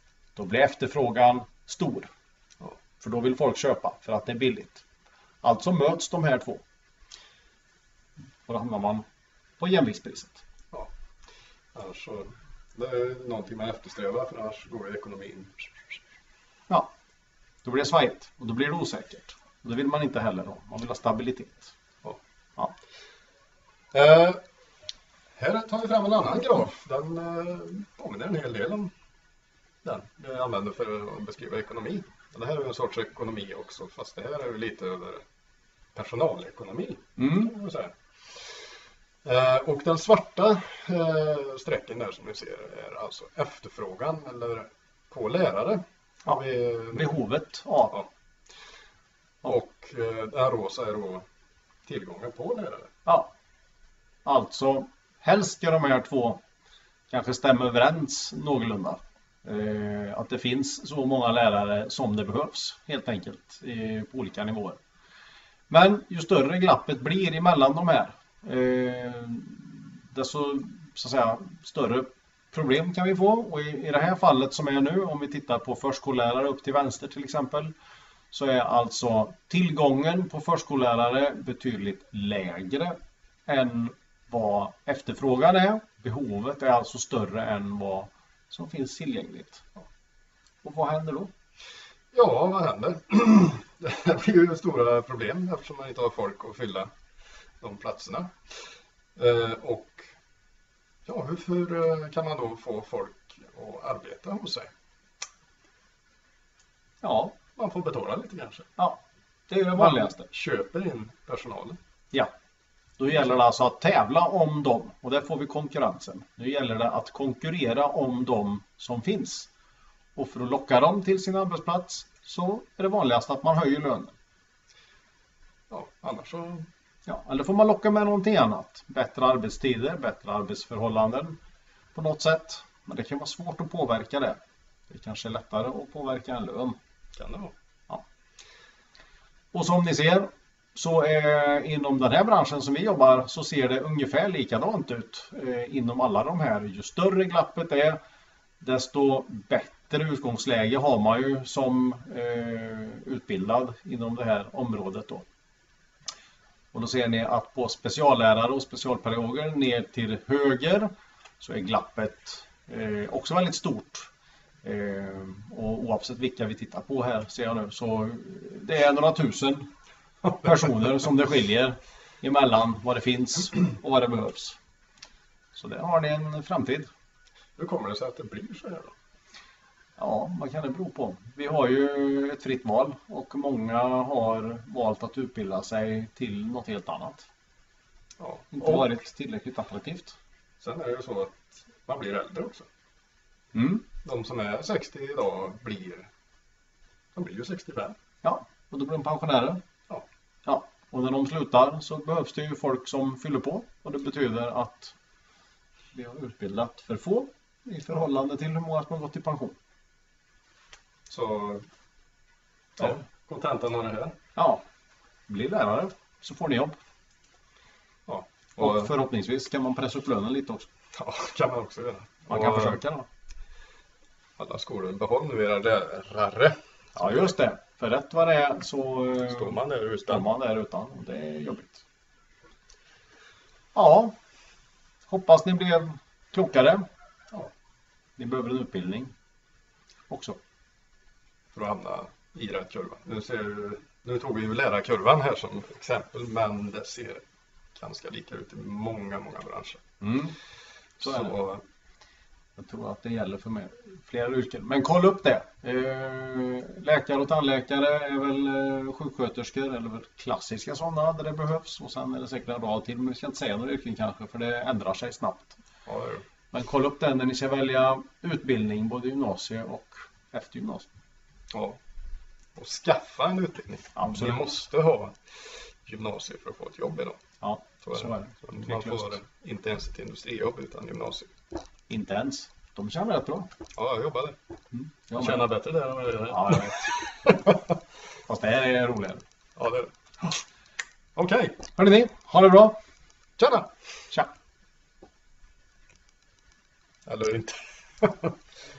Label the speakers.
Speaker 1: då blir efterfrågan stor. För då vill folk köpa för att det är billigt. Alltså möts de här två. Och då hamnar man på jämviktspriset.
Speaker 2: Ja. Annars så Det är någonting man eftersträvar för annars går ekonomin.
Speaker 1: Ja, då blir det svajigt och då blir det osäkert. Och det vill man inte heller ha. Man vill ha stabilitet.
Speaker 2: Ja.
Speaker 1: Ja.
Speaker 2: Eh, här tar vi fram en annan graf. Den eh, påminner en hel del om den vi använder för att beskriva ekonomi. Det här är en sorts ekonomi också, fast det här är lite över personalekonomi.
Speaker 1: Mm.
Speaker 2: Eh, och den svarta eh, strecken där som ni ser är alltså efterfrågan eller på lärare.
Speaker 1: Ja,
Speaker 2: vi,
Speaker 1: Behovet av.
Speaker 2: Ja. Och eh, den rosa är då tillgången på lärare.
Speaker 1: Ja. Alltså, helst ska de här två kanske stämma överens någorlunda. Eh, att det finns så många lärare som det behövs helt enkelt eh, på olika nivåer. Men ju större glappet blir emellan de här eh, desto så att säga, större problem kan vi få. Och i, i det här fallet som är nu, om vi tittar på förskollärare upp till vänster till exempel, så är alltså tillgången på förskollärare betydligt lägre än vad efterfrågan är. Behovet är alltså större än vad som finns tillgängligt. Och vad händer då?
Speaker 2: Ja, vad händer? Det blir ju stora problem eftersom man inte har folk att fylla de platserna. Eh, Och ja, hur, eh, kan man då få folk att arbeta hos sig?
Speaker 1: Ja,
Speaker 2: Man får betala lite kanske.
Speaker 1: ja det är det vanligaste.
Speaker 2: Köper in personalen.
Speaker 1: Ja. Då gäller det alltså att tävla om dem och där får vi konkurrensen. Nu gäller det att konkurrera om dem som finns. Och för att locka dem till sin arbetsplats så är det vanligast att man höjer lönen.
Speaker 2: Ja, annars så
Speaker 1: Ja, eller får man locka med någonting annat. Bättre arbetstider, bättre arbetsförhållanden på något sätt. Men det kan vara svårt att påverka det. Det kanske är lättare att påverka en lön.
Speaker 2: kan det vara.
Speaker 1: Och som ni ser så eh, inom den här branschen som vi jobbar så ser det ungefär likadant ut eh, inom alla de här. Ju större glappet är desto bättre utgångsläge har man ju som eh, utbildad inom det här området då. Och då ser ni att på speciallärare och specialpedagoger ner till höger så är glappet eh, också väldigt stort. Eh, och oavsett vilka vi tittar på här ser jag nu så det är några tusen personer som det skiljer emellan vad det finns och vad det behövs. Så där har ni en framtid.
Speaker 2: Hur kommer det sig att det blir så här då?
Speaker 1: Ja, vad kan det bero på? Vi har ju ett fritt val och många har valt att utbilda sig till något helt annat.
Speaker 2: Ja.
Speaker 1: Inte
Speaker 2: Och
Speaker 1: varit tillräckligt attraktivt.
Speaker 2: sen är det ju så att man blir äldre också.
Speaker 1: Mm.
Speaker 2: De som är 60 idag blir, de blir ju 65.
Speaker 1: Ja, och då blir de pensionärer.
Speaker 2: Ja.
Speaker 1: Och när de slutar så behövs det ju folk som fyller på och det betyder att vi har utbildat för få i förhållande till hur många som har gått i pension.
Speaker 2: Så ja, kontentan av det här.
Speaker 1: Ja, bli lärare så får ni jobb.
Speaker 2: Ja.
Speaker 1: Och
Speaker 2: Och,
Speaker 1: förhoppningsvis kan man pressa upp lönen lite också.
Speaker 2: ja, kan man också göra.
Speaker 1: Man kan
Speaker 2: Och
Speaker 1: försöka då.
Speaker 2: Alla skolor, behåll nu era lärare.
Speaker 1: Ja, just det. För rätt vad det är så eh,
Speaker 2: Står man där
Speaker 1: står
Speaker 2: utan.
Speaker 1: man där utan och det är jobbigt. Ja, hoppas ni blev klokare.
Speaker 2: Ja.
Speaker 1: Ni behöver en utbildning också.
Speaker 2: för att hamna i rätt kurva. Nu, ser, nu tog vi ju lärarkurvan här som exempel, men det ser ganska lika ut i många, många branscher.
Speaker 1: Mm. Så.
Speaker 2: Så,
Speaker 1: Jag tror att det gäller för mig, flera yrken. Men kolla upp det. Eh, läkare och tandläkare är väl eh, sjuksköterskor eller väl klassiska sådana där det behövs. Och sen är det säkert en rad till, men vi ska inte säga några yrken kanske för det ändrar sig snabbt.
Speaker 2: ja, det det.
Speaker 1: Men kolla upp den när ni ska välja utbildning, både gymnasie och efter gymnasiet.
Speaker 2: ja. Och skaffa en utbildning.
Speaker 1: Absolut.
Speaker 2: Du måste ha gymnasiet för att få ett jobb idag.
Speaker 1: Ja,
Speaker 2: Så är
Speaker 1: så
Speaker 2: det.
Speaker 1: är det.
Speaker 2: Så Man får inte ens ett industrijobb utan gymnasiet.
Speaker 1: Inte ens. De tjänar rätt bra.
Speaker 2: Ja, jag jobbade.
Speaker 1: Mm. Jag
Speaker 2: tjänar bättre där än vad jag gör.
Speaker 1: Ja, jag vet. Fast det här är roligare.
Speaker 2: Ja, det är det. Okej,
Speaker 1: Hörrni ni, ha det bra.
Speaker 2: tjena!
Speaker 1: Tja!
Speaker 2: Eller inte.